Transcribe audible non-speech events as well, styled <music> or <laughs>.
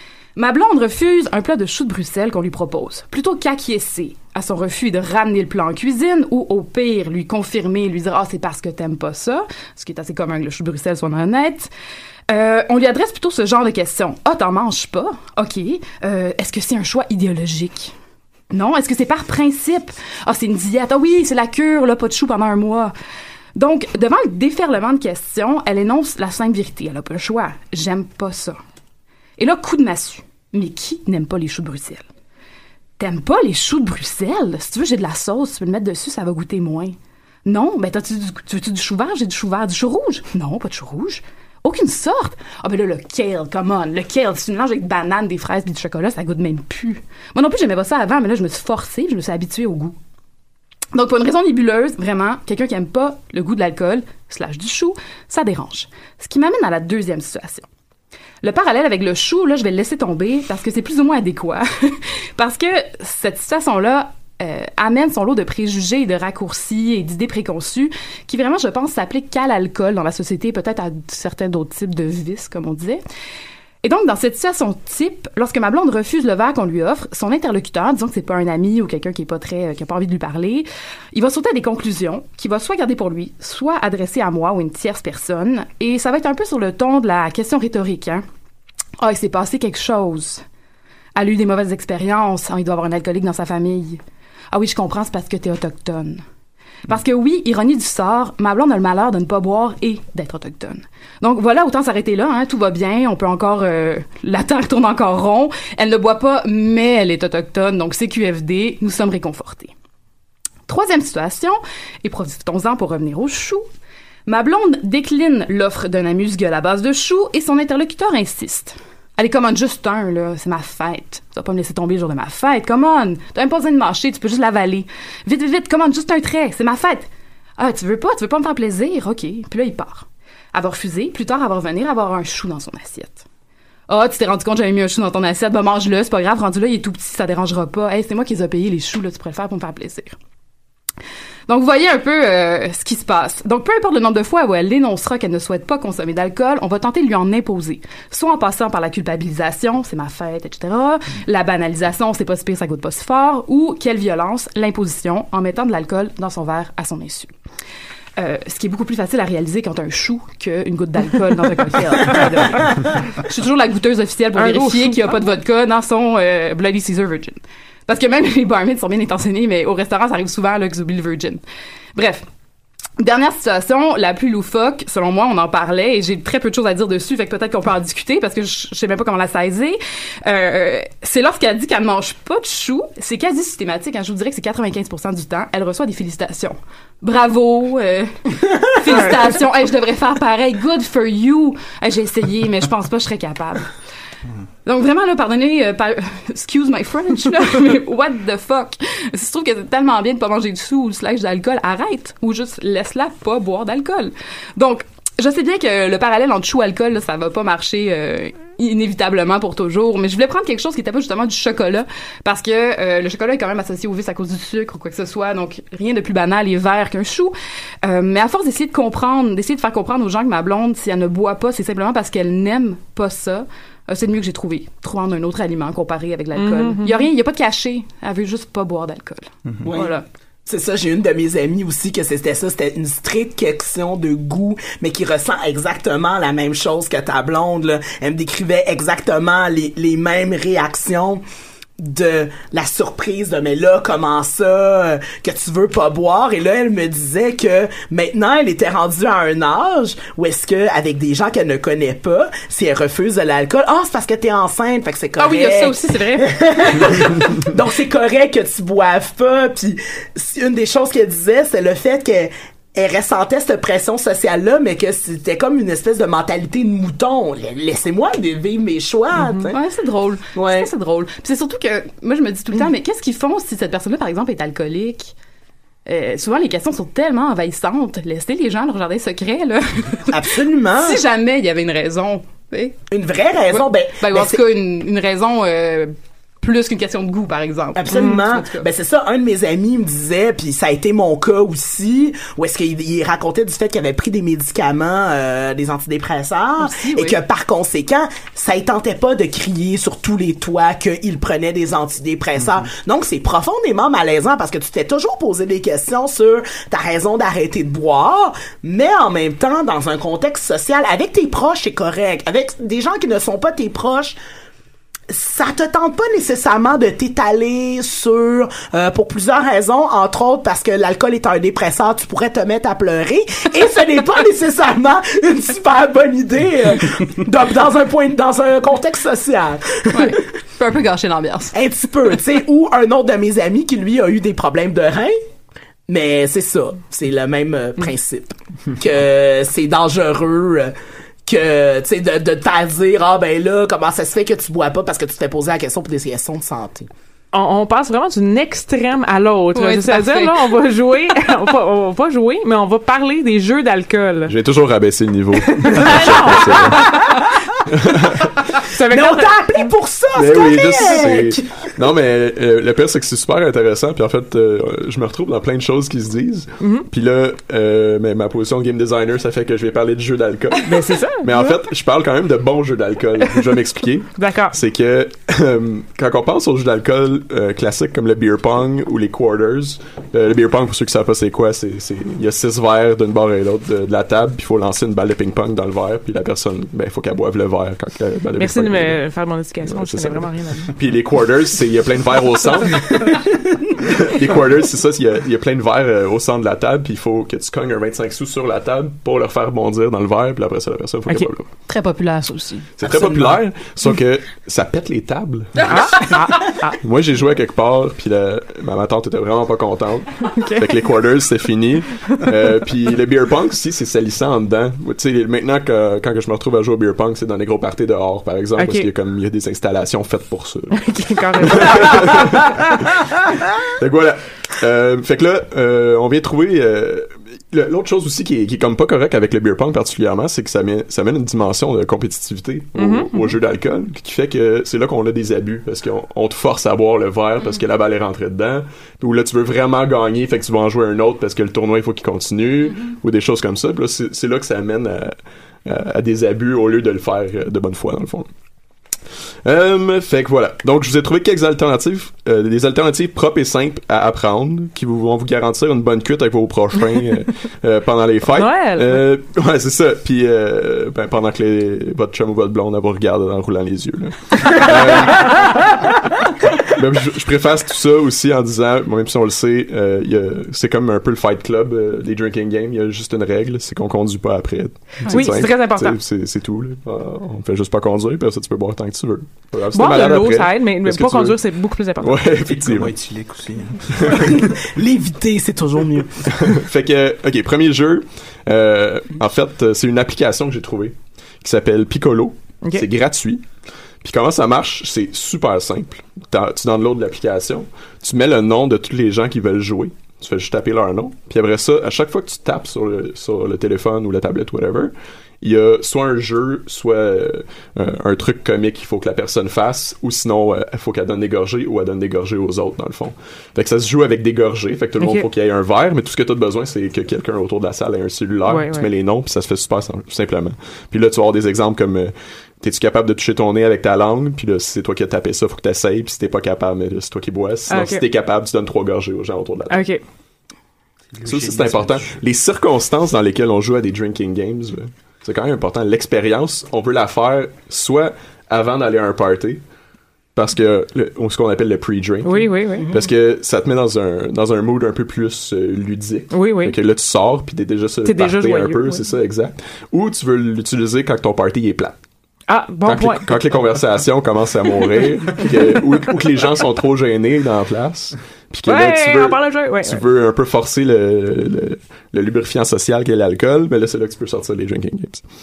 Ma blonde refuse un plat de choux de Bruxelles qu'on lui propose, plutôt qu'acquiescer à son refus de ramener le plat en cuisine ou au pire lui confirmer, lui dire ah c'est parce que t'aimes pas ça, ce qui est assez commun que le chou de Bruxelles soit honnête. Euh, on lui adresse plutôt ce genre de questions. Ah t'en manges pas Ok. Euh, Est-ce que c'est un choix idéologique? Non. Est-ce que c'est par principe? Ah c'est une diète. Ah oui c'est la cure là pas de chou pendant un mois. Donc, devant le déferlement de questions, elle énonce la simple vérité. Elle a pas le choix. J'aime pas ça. Et là, coup de massue. Mais qui n'aime pas les choux de Bruxelles? T'aimes pas les choux de Bruxelles? Si tu veux, j'ai de la sauce, tu peux le mettre dessus, ça va goûter moins. Non, ben t'as-tu du, tu veux-tu du chou vert? J'ai du chou vert. Du chou rouge? Non, pas de chou rouge. Aucune sorte. Ah ben là, le kale, come on. Le kale, si tu mélanges avec des bananes, des fraises puis du chocolat, ça goûte même plus. Moi non plus, j'aimais pas ça avant, mais là, je me suis forcée, je me suis habituée au goût. Donc, pour une raison nébuleuse, vraiment, quelqu'un qui aime pas le goût de l'alcool, slash du chou, ça dérange. Ce qui m'amène à la deuxième situation. Le parallèle avec le chou, là, je vais le laisser tomber parce que c'est plus ou moins adéquat. <laughs> parce que cette situation-là euh, amène son lot de préjugés et de raccourcis et d'idées préconçues qui vraiment, je pense, s'appliquent qu'à l'alcool dans la société, peut-être à certains d'autres types de vices, comme on disait. Et donc, dans cette situation type, lorsque ma blonde refuse le verre qu'on lui offre, son interlocuteur, disons que c'est pas un ami ou quelqu'un qui est pas très, euh, qui a pas envie de lui parler, il va sauter à des conclusions qu'il va soit garder pour lui, soit adresser à moi ou une tierce personne. Et ça va être un peu sur le ton de la question rhétorique, hein. Ah, il s'est passé quelque chose. Elle a eu des mauvaises expériences. Ah, il doit avoir un alcoolique dans sa famille. Ah oui, je comprends, c'est parce que t'es autochtone. Parce que oui, ironie du sort, ma blonde a le malheur de ne pas boire et d'être autochtone. Donc voilà, autant s'arrêter là, hein, tout va bien, on peut encore... euh, la terre tourne encore rond. Elle ne boit pas, mais elle est autochtone, donc c'est QFD, nous sommes réconfortés. Troisième situation, et profitons-en pour revenir au chou. Ma blonde décline l'offre d'un amuse-gueule à base de choux et son interlocuteur insiste. Allez, commande juste un, là. C'est ma fête. Tu vas pas me laisser tomber le jour de ma fête. Commande. T'as même pas besoin de mâcher, tu peux juste l'avaler. Vite, vite, vite, commande juste un trait. C'est ma fête. Ah, tu veux pas? Tu veux pas me faire plaisir? OK. Puis là, il part. Va refuser. Plus tard, va revenir avoir un chou dans son assiette. Ah, tu t'es rendu compte que j'avais mis un chou dans ton assiette. Bah, mange-le. C'est pas grave. Rendu là, il est tout petit. Ça dérangera pas. Hey, c'est moi qui les ai payés, les choux, là. Tu pourrais le faire pour me faire plaisir. Donc, vous voyez un peu euh, ce qui se passe. Donc, peu importe le nombre de fois où elle énoncera qu'elle ne souhaite pas consommer d'alcool, on va tenter de lui en imposer. Soit en passant par la culpabilisation, c'est ma fête, etc. La banalisation, c'est pas si pire, ça goûte pas si fort. Ou, quelle violence, l'imposition, en mettant de l'alcool dans son verre à son insu. Euh, ce qui est beaucoup plus facile à réaliser quand un chou qu'une goutte d'alcool dans un cocktail. <laughs> Je suis toujours la goûteuse officielle pour Un vérifier qu'il n'y a pas de vodka dans son euh, Bloody Caesar Virgin. Parce que même <laughs> les barmaids sont bien intentionnés, mais au restaurant, ça arrive souvent là, oublient le Virgin. Bref. Dernière situation, la plus loufoque, selon moi, on en parlait et j'ai très peu de choses à dire dessus, fait que peut-être qu'on peut en discuter parce que je, je sais même pas comment la saisir. Euh, c'est lorsqu'elle dit qu'elle ne mange pas de choux, c'est quasi systématique. hein, je vous dirais que c'est 95% du temps, elle reçoit des félicitations. Bravo, euh, <laughs> félicitations. Hey, je devrais faire pareil. Good for you. Hey, j'ai essayé, mais je pense pas que je serais capable. Donc vraiment là, pardonnez, euh, par- <laughs> excuse my French là, <laughs> mais what the fuck? Si tu trouves que c'est tellement bien de pas manger de sous ou slash d'alcool, arrête ou juste laisse-la pas boire d'alcool. Donc je sais bien que le parallèle entre chou et alcool, là, ça va pas marcher euh, inévitablement pour toujours, mais je voulais prendre quelque chose qui était pas justement du chocolat, parce que euh, le chocolat est quand même associé au vice à cause du sucre ou quoi que ce soit, donc rien de plus banal et vert qu'un chou. Euh, mais à force d'essayer de comprendre, d'essayer de faire comprendre aux gens que ma blonde, si elle ne boit pas, c'est simplement parce qu'elle n'aime pas ça. Euh, c'est le mieux que j'ai trouvé. Prendre un autre aliment comparé avec l'alcool. Il Mhm. y a rien, il y a pas de cachet. Elle veut juste pas boire d'alcool. Oui. Voilà. C'est ça, j'ai une de mes amies aussi que c'était ça, c'était une stricte question de goût, mais qui ressent exactement la même chose que ta blonde. Là. Elle me décrivait exactement les, les mêmes réactions de la surprise de mais là comment ça euh, que tu veux pas boire? Et là elle me disait que maintenant elle était rendue à un âge où est-ce que avec des gens qu'elle ne connaît pas si elle refuse de l'alcool ah c'est parce que t'es enceinte fait que c'est correct Ah oui, il y a ça aussi, c'est vrai. <laughs> donc c'est correct que tu boives pas. Puis une des choses qu'elle disait, c'est le fait qu'elle elle ressentait cette pression sociale-là, mais que c'était comme une espèce de mentalité de mouton. Laissez-moi vivre mes choix. sais. Ouais, c'est drôle. Ouais. C'est drôle. Puis c'est surtout que moi je me dis tout le temps, mais qu'est-ce qu'ils font si cette personne-là, par exemple, est alcoolique? Euh, souvent les questions sont tellement envahissantes. Laissez les gens leur jardin secret, là. <laughs> Absolument. si jamais il y avait une raison. Une vraie raison, Ouais. ben- ou ben en tout cas une, une raison euh, plus qu'une question de goût, par exemple. Absolument. Mm. Ben c'est ça. Un de mes amis me disait, puis ça a été mon cas aussi, où est-ce qu'il il racontait du fait qu'il avait pris des médicaments, euh, des antidépresseurs, Aussi, et oui. que par conséquent, ça ne tentait pas de crier sur tous les toits qu'il prenait des antidépresseurs. Donc c'est profondément malaisant parce que tu t'es toujours posé des questions sur ta raison d'arrêter de boire, mais en même temps dans un contexte social, avec tes proches c'est correct, avec des gens qui ne sont pas tes proches ça te tente pas nécessairement de t'étaler sur euh, pour plusieurs raisons entre autres parce que l'alcool est un dépresseur tu pourrais te mettre à pleurer. Et ce n'est pas <laughs> nécessairement une super bonne idée euh, dans, dans un point dans un contexte social. Ouais. peut un peu gâcher l'ambiance. Un petit peu tu sais ou un autre de mes amis qui lui a eu des problèmes de reins mais c'est ça. C'est le même euh, principe <laughs> que c'est dangereux euh, que tu sais de, de te faire dire ah ben là comment ça se fait que tu bois pas parce que tu t'es posé la question pour des questions de santé On, on passe vraiment d'une extrême à l'autre. C'est-à-dire, là, on va <laughs> jouer, on va, on va pas jouer, mais on va parler des jeux d'alcool. J'ai toujours rabaissé le niveau. <laughs> <laughs> mais on t'a appelé pour ça c'est oui, correct! Non, mais euh, le pire, c'est que c'est super intéressant. Puis en fait, euh, je me retrouve dans plein de choses qui se disent. Mhm. Puis là, euh, mais ma position de game designer, ça fait que je vais parler de jeux d'alcool. <laughs> Mais c'est ça. Mais en fait, je parle quand même de bons jeux d'alcool. Je vais m'expliquer. <laughs> D'accord. C'est que euh, quand on pense aux jeux d'alcool euh, classiques comme le beer pong ou les quarters, euh, le beer pong, pour ceux qui savent pas c'est quoi, c'est c'est- il y a six verres d'une barre et l'autre de, de la table, puis il faut lancer une balle de ping-pong dans le verre, puis la personne, ben, il faut qu'elle boive le verre quand la balle de Merci de me faire mon éducation. Je c'est connais vraiment rien là puis les quarters, c'est il y a plein de verres au centre. <laughs> les quarters, c'est ça, il y, a, il y a plein de verres euh, au centre de la table, puis il faut que tu cognes un 25 sous sur la table pour leur faire bondir dans le verre, puis après ça, la personne, faut Ok. qu'elle très populaire ça aussi C'est très populaire, sauf que ça pète les tables. Ah, ah, ah. Moi, j'ai joué à quelque part, puis la- ma, ma tante était vraiment pas contente. Fait que les quarters, c'était fini. Euh, puis le beer pong aussi, c'est salissant en dedans. Tu sais, maintenant, que, quand que je me retrouve à jouer au beer pong, c'est dans des gros parties dehors, par exemple, Ok. parce qu'il y a comme il y a des installations faites pour ça. <laughs> Ok, carrément. <laughs> fait que voilà. Euh, fait que là, euh, on vient trouver. L'autre chose aussi qui est, qui est comme pas correct avec le beer pong particulièrement, c'est que ça met, ça mène une dimension de compétitivité au, Mhm, au jeu d'alcool, qui fait que c'est là qu'on a des abus, parce qu'on on te force à boire le verre parce que la balle est rentrée dedans, ou là tu veux vraiment gagner, fait que tu vas en jouer un autre parce que le tournoi il faut qu'il continue, ou des choses comme ça. Puis là, c'est là que ça amène à, à- à des abus au lieu de le faire euh, de bonne foi dans le fond. Euh, fait que voilà. Donc, je vous ai trouvé quelques alternatives, euh, des alternatives propres et simples à apprendre, qui vous, vont vous garantir une bonne cuite avec vos prochains <laughs> euh, euh, pendant les fêtes. Noël. Ouais, c'est ça. Puis, ben, pendant que les, votre chum ou votre blonde vous regarde en roulant les yeux. Là. <laughs> Euh, ben, je, je préface tout ça aussi en disant, même si on le sait, euh, c'est comme un peu le Fight Club, euh, les drinking games. Il y a juste une règle, c'est qu'on conduit pas après. Oui, c'est très important. C'est- tout. Là. Euh, on fait juste pas conduire, puis ça, tu peux boire tant que tu veux. Boire de l'eau, ça aide, mais, mais pas conduire, c'est beaucoup plus important. Ouais, effectivement. éthylique aussi. hein. <laughs> l'éviter c'est toujours mieux <laughs> fait que, ok, premier jeu. euh, en fait, euh, c'est une application que j'ai trouvée qui s'appelle Piccolo. C'est gratuit. Puis comment ça marche, c'est super simple. T'as- Tu downloads l'application, tu mets le nom de tous les gens qui veulent jouer. Tu fais juste taper leur nom. Puis après ça, à chaque fois que tu tapes sur le, sur le téléphone ou la tablette, whatever, il y a soit un jeu, soit euh, un, truc comique qu'il faut que la personne fasse, ou sinon, euh, il faut qu'elle donne des gorgées ou elle donne des gorgées aux autres, dans le fond. Fait que ça se joue avec des gorgées. Fait que tout le monde, faut qu'il y ait un verre, mais tout ce que tu as besoin, c'est que quelqu'un autour de la salle ait un cellulaire. Ouais, tu ouais. mets les noms, puis ça se fait super sim- simplement. Puis là, tu vas avoir des exemples comme... euh, T'es-tu capable de toucher ton nez avec ta langue? Puis là, si c'est toi qui as tapé ça, faut que t'essayes. Puis si t'es pas capable, mais là, c'est toi qui bois. Sinon, si t'es capable, tu donnes trois gorgées aux gens autour de la table. Ok. Ça c'est important. Les circonstances dans lesquelles on joue à des drinking games, c'est quand même important. L'expérience, on veut la faire soit avant d'aller à un party, parce que le- ou ce qu'on appelle le pre-drink. Oui, oui, oui. Parce que ça te met dans un dans un mood un peu plus euh, ludique. Oui, oui. Fait que là tu sors puis t'es déjà sur le déjà un peu, oui. c'est ça exact. Ou tu veux l'utiliser quand ton party est plat. Ah, bon quand, point. les, quand les conversations commencent à mourir, puis que- ou, ou que les gens sont trop gênés dans la place, puis que Ouais, là, tu veux, on parle de jeu, ouais, tu ouais. veux un peu forcer le, le, le lubrifiant social qu'est l'alcool, mais là, c'est là que tu peux sortir les drinking games.